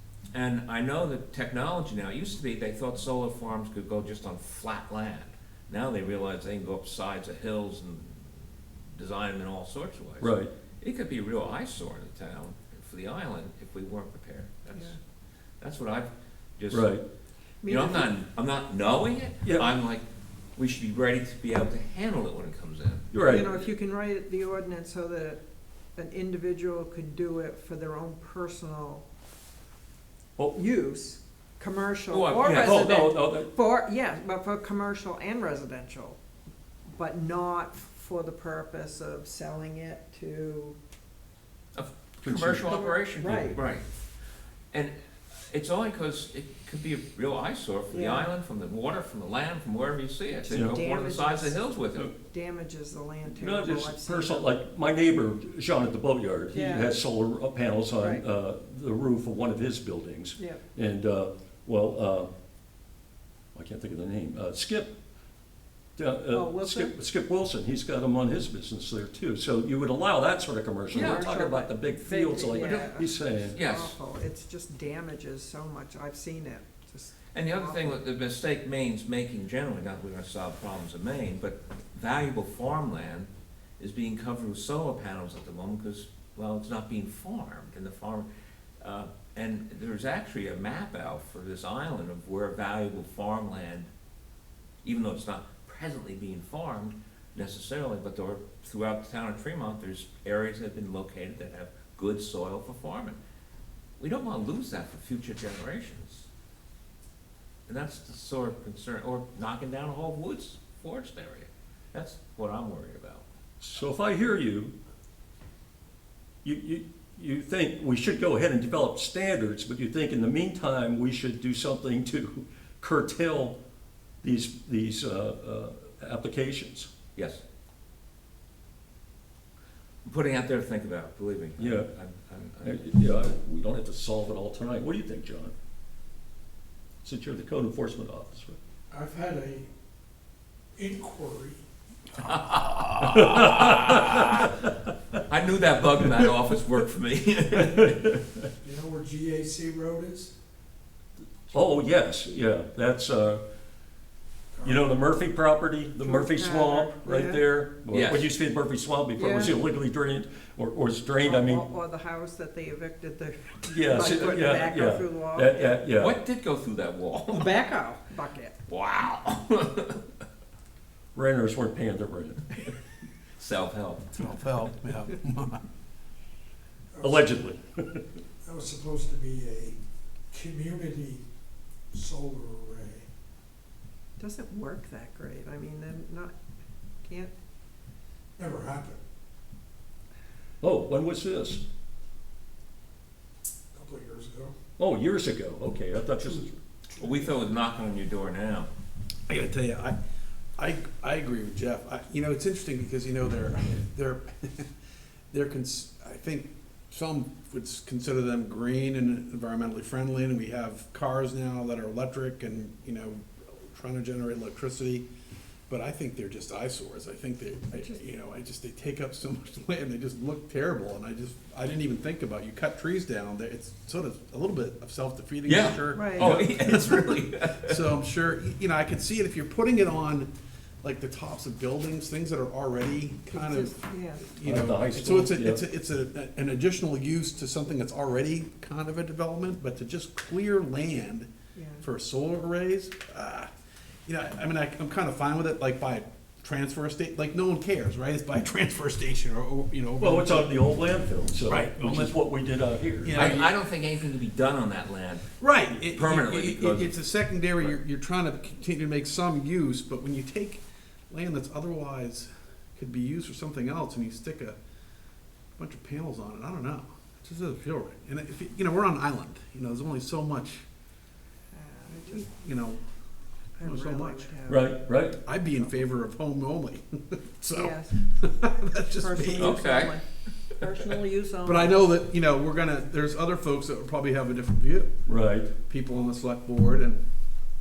And I know that technology now, it used to be they thought solar farms could go just on flat land. Now they realize they can go up sides of hills and design them in all sorts of ways. Right. It could be a real eyesore in the town, for the island, if we weren't prepared. That's, Yeah. that's what I've just, Right. you know, I'm not, I'm not knowing Yeah. it. I'm like, we should be ready to be able to handle it when it comes in. You're right. You know, if you can write the ordinance so that an individual could do it for their own personal Oh. use, commercial Oh, I- or yeah. Oh, no, residential. no, that- For, yeah, but for commercial and residential, but not for the purpose of selling it to, Commercial Consumer. operation. Right. Right. And it's only because it could be a real eyesore for the Yeah. island, from the water, from the land, from wherever you see it. They Yeah. go one of the sides of Damages. the hills with it. No. damages the land you know, terrible. I've just seen personal, it. like my neighbor, John at the boatyard, he Yeah. has solar uh, panels on Right. uh, the roof of one of his buildings. Yeah, And, uh, well, uh, I can't think of the name, uh, Skip. uh, uh, Oh, Wilson? Skip- Skip Wilson, he's got them on his business there too. So you would allow that sort of commercial. Yeah. We're talking about the big fields like Yeah. he's saying. Yes. awful. It's just damages so much. I've seen it, just, And the other thing, that the mistake Maine's making generally, not that we're gonna solve problems in Maine, but valuable farmland is being covered with solar panels at the moment, because, well, it's not being farmed, and the farm, uh, and there's actually a map out for this island of where valuable farmland, even though it's not presently being farmed necessarily, but there are, throughout the town of Tremont, there's areas that have been located that have good soil for farming. We don't wanna lose that for future generations. And that's the sort of concern, or knocking down a whole woods forest area. That's what I'm worried about. So if I hear you, you, you, you think we should go ahead and develop standards, but you think in the meantime, we should do something to curtail these, these, uh, uh, applications. Yes. I'm putting out there to think about, believe me. Yeah. I'm- I'm- Uh, I'm- Yeah, we don't have to solve it all tonight. What do you think, John? Since you're the code enforcement officer. I've had a inquiry. I knew that bug in that office worked for me. You know where GAC Road is? Oh, yes, yeah, that's, uh, you know, the Murphy property, the Murphy Swamp, right Yeah. there? Yes. What used to be Murphy Swamp before it was Yeah. illegally drained, or, or was drained, I mean, or, or the house that they evicted the, Yes, by yeah, putting yeah, backhoe yeah. through the wall. That- yeah, yeah. What did go through that wall? Tobacco bucket. Wow. Renters weren't paying their rent, Self-help. Well, yeah. That was- allegedly. That was supposed to be a community solar array. Doesn't work that great. I mean, then not, can't, Never happened. Oh, when was this? A couple of years ago. Oh, years ago. Okay, I thought this was, We thought it was knocking on your door now. I gotta tell you, I, I, I agree with Jeff. I, you know, it's interesting because, you know, they're, they're, they're cons, I think some would s- consider them green and environmentally friendly, and we have cars now that are electric and, you know, trying to generate electricity. But I think they're just eyesores. I think they, I- you know, I just, they take up so much land, they just look terrible, and I just, I didn't even think about, it. you cut trees down, there, it's sort of a little bit of self-defeating Yeah. nature. Right. Oh, it's really, So I'm sure, you know, I could see it if you're putting it on like the tops of buildings, things that are already kind of, exist- yeah. you Like the high know. So it's school, a, it's a, it's a, an additional use to something that's already kind of a development, but to just clear land Yeah. for solar arrays, ah. You know, I mean, I, I'm kind of fine with it, like by transfer state, like no one cares, right? It's by transfer station or- or, you know. well, it's out of the old landfill, so, Right. which is what we did out here. Yeah. I, I don't think anything can be done on that land. Right. it- Permanently, it- it- because- It's a secondary, you're, you're trying to continue to make some use, but when you take land that's otherwise could be used for something else and you stick a bunch of panels on it, I don't know. It just doesn't feel right. And if, you- you know, we're on an island, you know, there's only so much, Uh, I just- you know, I Not so really much. would have- Right, right. I'd be in favor of home only, so Yes, that's just personal me. use Okay. only. Personal use only. But I know that, you know, we're gonna, there's other folks that will probably have a different view. Right. people on the select board and,